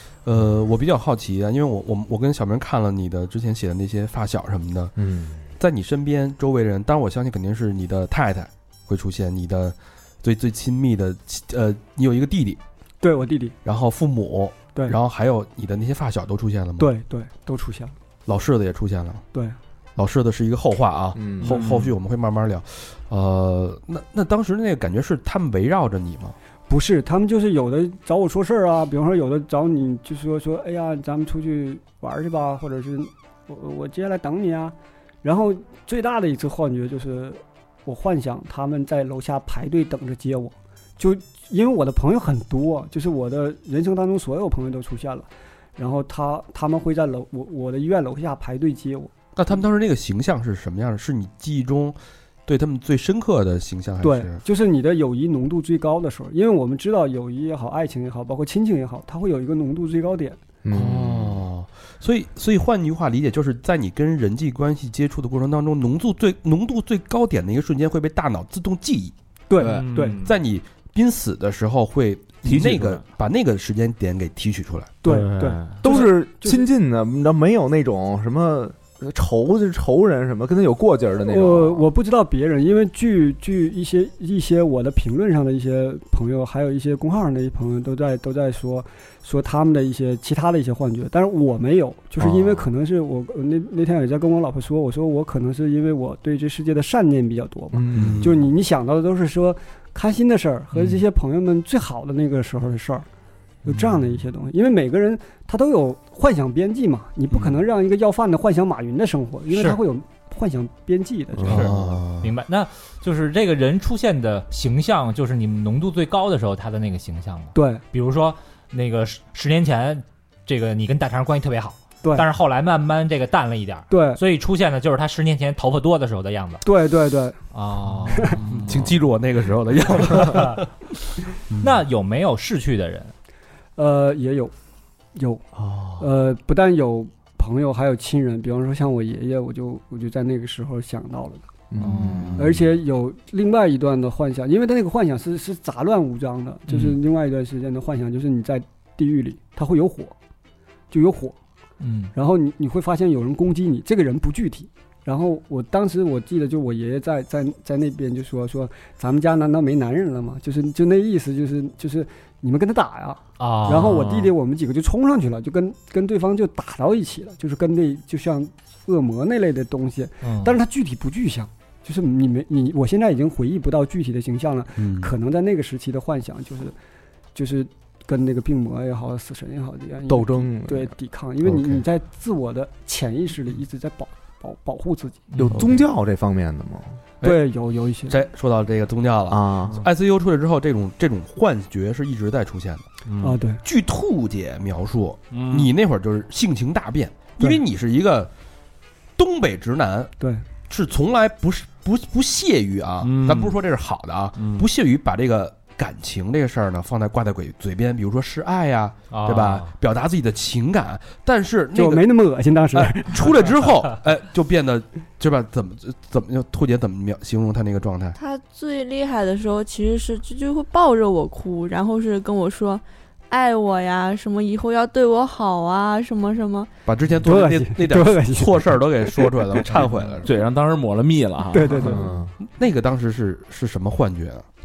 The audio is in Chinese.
呃，我比较好奇啊，因为我我我跟小明看了你的之前写的那些发小什么的，嗯，在你身边周围人，当然我相信肯定是你的太太会出现，你的最最亲密的亲呃，你有一个弟弟，对我弟弟，然后父母，对然后还有你的那些发小都出现了吗？，对对都出现了，老柿子也出现了。对，老柿子是一个后话啊，嗯后嗯后续我们会慢慢聊。呃，那那当时那个感觉是他们围绕着你吗？不是他们就是有的找我说事儿啊，比方说有的找你就说说，哎呀，咱们出去玩儿去吧，或者是我我接下来等你啊。然后最大的一次幻觉就是我幻想他们在楼下排队等着接我，就因为我的朋友很多，就是我的人生当中所有朋友都出现了，然后他他们会在楼我我的医院楼下排队接我。那他们当时那个形象是什么样的？是你记忆中对他们最深刻的形象，还对是，就是你的友谊浓度最高的时候，因为我们知道友谊也好，爱情也好，包括亲情也好，它会有一个浓度最高点。嗯嗯哦？所以，所以换句话理解，就是在你跟人际关系接触的过程当中，浓度最浓度最高点的一个瞬间会被大脑自动记忆，对对对嗯在你濒死的时候会提取出来那个把那个时间点给提取出来。对嗯对，都是就是亲近的，你知道没有那种什么呃仇就是仇人什么，跟他有过节儿的那种。我呃我不知道别人，因为据据一些一些我的评论上的一些朋友，还有一些公号上的一些朋友都在都在说说他们的一些其他的一些幻觉，但是我没有，就是因为啊哦可能是我、我那那天也在跟我老婆说，我说我可能是因为我对这世界的善念比较多吧，嗯，就是你你想到的都是说开心的事儿和嗯这些朋友们最好的那个时候的事儿，有这嗯样的一些东西。因为每个人他都有幻想边际嘛，你不可能让一个要饭的幻想马云的生活，因嗯为是他会有幻想边际的。这个是哦明白，那就是这个人出现的形象，就是你们浓度最高的时候他的那个形象嘛。对比如说那个十十年前，这个你跟大肠关系特别好，对但是后来慢慢这个淡了一点儿，对所以出现的就是他十年前头发多的时候的样子对对对，哦请记住我那个时候的样子。嗯那有没有逝去的人？呃，也有有哦，呃，不但有朋友，还有亲人，比方说像我爷爷，我就我就在那个时候想到了。嗯而且有另外一段的幻想，因为他那个幻想是是杂乱无章的，就是嗯另外一段时间的幻想，就是你在地狱里，它会有火，就有火，嗯然后你你会发现有人攻击你，这个人不具体。然后我当时我记得，就我爷爷在在在那边就说说，咱们家难道没男人了吗？就是就那意思，就是就是你们跟他打呀。啊，然后我弟弟我们几个就冲上去了，就跟跟对方就打到一起了，就是跟那就像恶魔那类的东西，嗯，但是它具体不具象，就是你没你，我现在已经回忆不到具体的形象了。嗯可能在那个时期的幻想就是，就是跟那个病魔也好，死神也好，这样斗争，对抵抗，因为你 OK 你在自我的潜意识里一直在保保保护自己。有嗯宗教这方面的吗？哎对，有有一些，这说到这个宗教了。啊， ICU 出来之后，这种这种幻觉是一直在出现的。啊，对据兔姐描述，嗯你那会儿就是性情大变，因为对你是一个东北直男，对是从来不是不不屑于啊，嗯咱不是说这是好的啊，嗯不屑于把这个感情这个事儿呢放在挂在嘴嘴边，比如说示爱呀、啊对吧？表达自己的情感，但是那就个没那么恶心。当时哎 出来之 后，哎，就变得对吧？怎么怎么兔姐怎么描形容她那个状态？他最厉害的时候其实是就就会抱着我哭，然后是跟我说爱我呀，什么以后要对我好啊，什么什么。把之前多做的恶那心，那多点恶心。错事儿都给说 出来了，忏悔了。嘴上当时抹了蜜了哈。对啊对对，嗯那个当时是是什么幻觉啊？